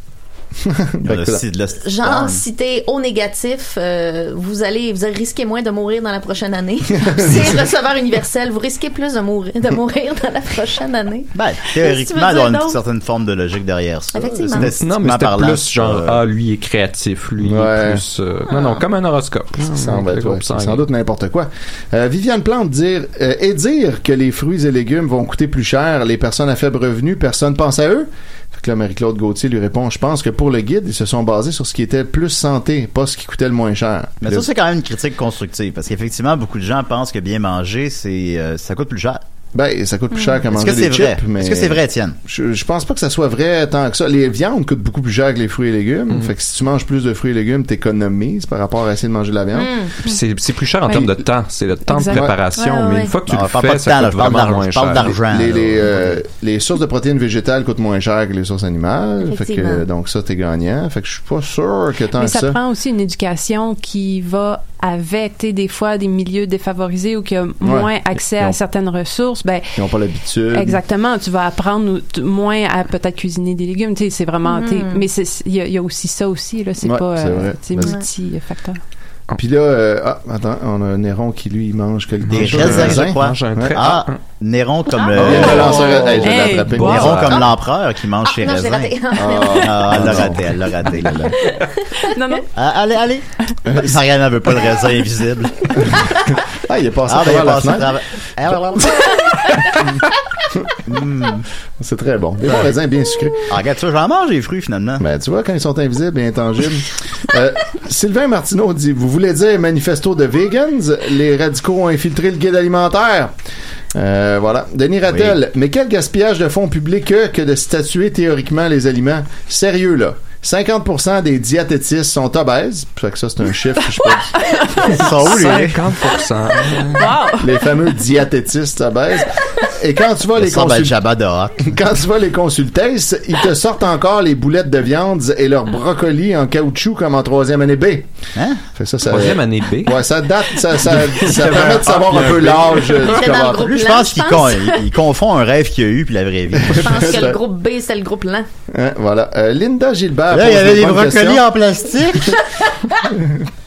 Ben, Le site- le site- Genre, si t'es au négatif, euh, vous allez vous allez risquer moins de mourir dans la prochaine année. c'est receveur universel, vous risquez plus de mourir, de mourir dans la prochaine année. Ben, Qu'est-ce que tu veux dire théoriquement, il doit y avoir une donc? certaine forme de logique derrière ça. Effectivement. Non, mais Statistiquement c'était parlant, plus genre, euh, ah, lui, il est créatif, lui, il est Ouais. plus... euh, Non, non, comme un horoscope. Ça Avec va le être, groupe ouais, sanguin. sans doute n'importe quoi. Euh, Viviane Plante dire euh, et dire que les fruits et légumes vont coûter plus cher, les personnes à faible revenu, personne pense à eux. Fait que là, Marie-Claude Gauthier lui répond Je pense que pour le guide, ils se sont basés sur ce qui était plus santé, pas ce qui coûtait le moins cher. Mais Le- ça, c'est quand même une critique constructive, parce qu'effectivement, beaucoup de gens pensent que bien manger, c'est euh, ça coûte plus cher. Ben, ça coûte plus cher qu'à Est-ce manger que des c'est chips, vrai? mais... Est-ce que c'est vrai, Étienne? Je, je pense pas que ça soit vrai tant que ça. Les viandes coûtent beaucoup plus cher que les fruits et légumes. Fait que si tu manges plus de fruits et légumes, t'économises par rapport à essayer de manger de la viande. Hmm. Puis c'est c'est plus cher en Ouais. termes de temps. C'est le temps Exact. de préparation. Ouais, ouais, Mais ouais. une fois que tu Non, le je parle fais, Ah, pas de ça temps, là, coûte je parle vraiment d'argent, moins je parle cher. d'argent, Les- les, euh, les sources de protéines végétales coûtent moins cher que les sources animales. Fait que, euh, Effectivement. donc ça, t'es gagnant. Fait que je suis pas sûr que tant Mais que ça, ça. prend aussi une éducation qui va avec, tu sais, des fois des milieux défavorisés ou qui ont moins accès Ils ont- à certaines ressources. Ben, Ils n'ont pas l'habitude. Exactement, tu vas apprendre ou t- moins à peut-être cuisiner des légumes, tu sais, c'est vraiment, tu sais, Mm. mais c'est- c'est- il y, a- il y a aussi ça aussi, là, c'est Ouais, pas, c'est vrai. c'est Vas-y. multi-facteur. Puis là, euh, ah, attends, on a un Néron qui, lui, il mange quelque Des chose. raisins, je crois. Ouais. Ah, Néron comme... oh! Il vient euh, de lancer un- Hey, je l'ai Hey, attrapé. bon. Néron Ah. comme l'empereur qui mange ses non, je l'ai raisins. raté. Ah, elle l'a raté, elle l'a raté. là, là. non, non. Ah, allez, allez. Marianne, elle veut pas le raisin invisible. ah, il est passé ben, à travers il est la passé fenêtre. à travers- C'est très bon. Des bons raisins bien sucrés. Ah, regarde, tu vois, j'en mange les fruits finalement. Ben, tu vois, quand ils sont invisibles et intangibles. Euh, Sylvain Martineau dit Vous voulez dire manifesto de vegans Les radicaux ont infiltré le guide alimentaire. Euh, voilà. Denis Rattel, mais quel gaspillage de fonds publics euh, que de statuer théoriquement les aliments Sérieux, là. 50% des diététistes sont obèses. Fait que ça, c'est un chiffre, je pense. Ils sont où, les- 50%. Les fameux diététistes obèses. Et quand tu vas ben, Le les sang consulter. Jabba de Hutt. Quand tu vas les consulter, c- ils te sortent encore les boulettes de viande et leurs brocolis en caoutchouc comme en troisième année B. Hein? Fait ça, ça, Troisième année B. Ouais, ça date, ça, ça, Il y ça avait permet un de savoir A, un peu puis l'âge B. euh, du commentaire. Lui, je pense qu'il con- il- il confond un rêve qu'il a eu puis la vraie vie. Je pense que le groupe B, c'est le groupe lent. Hein, voilà. Euh, Linda Gilbert. Là, il y pose avait une des bonne brocolis question. en plastique.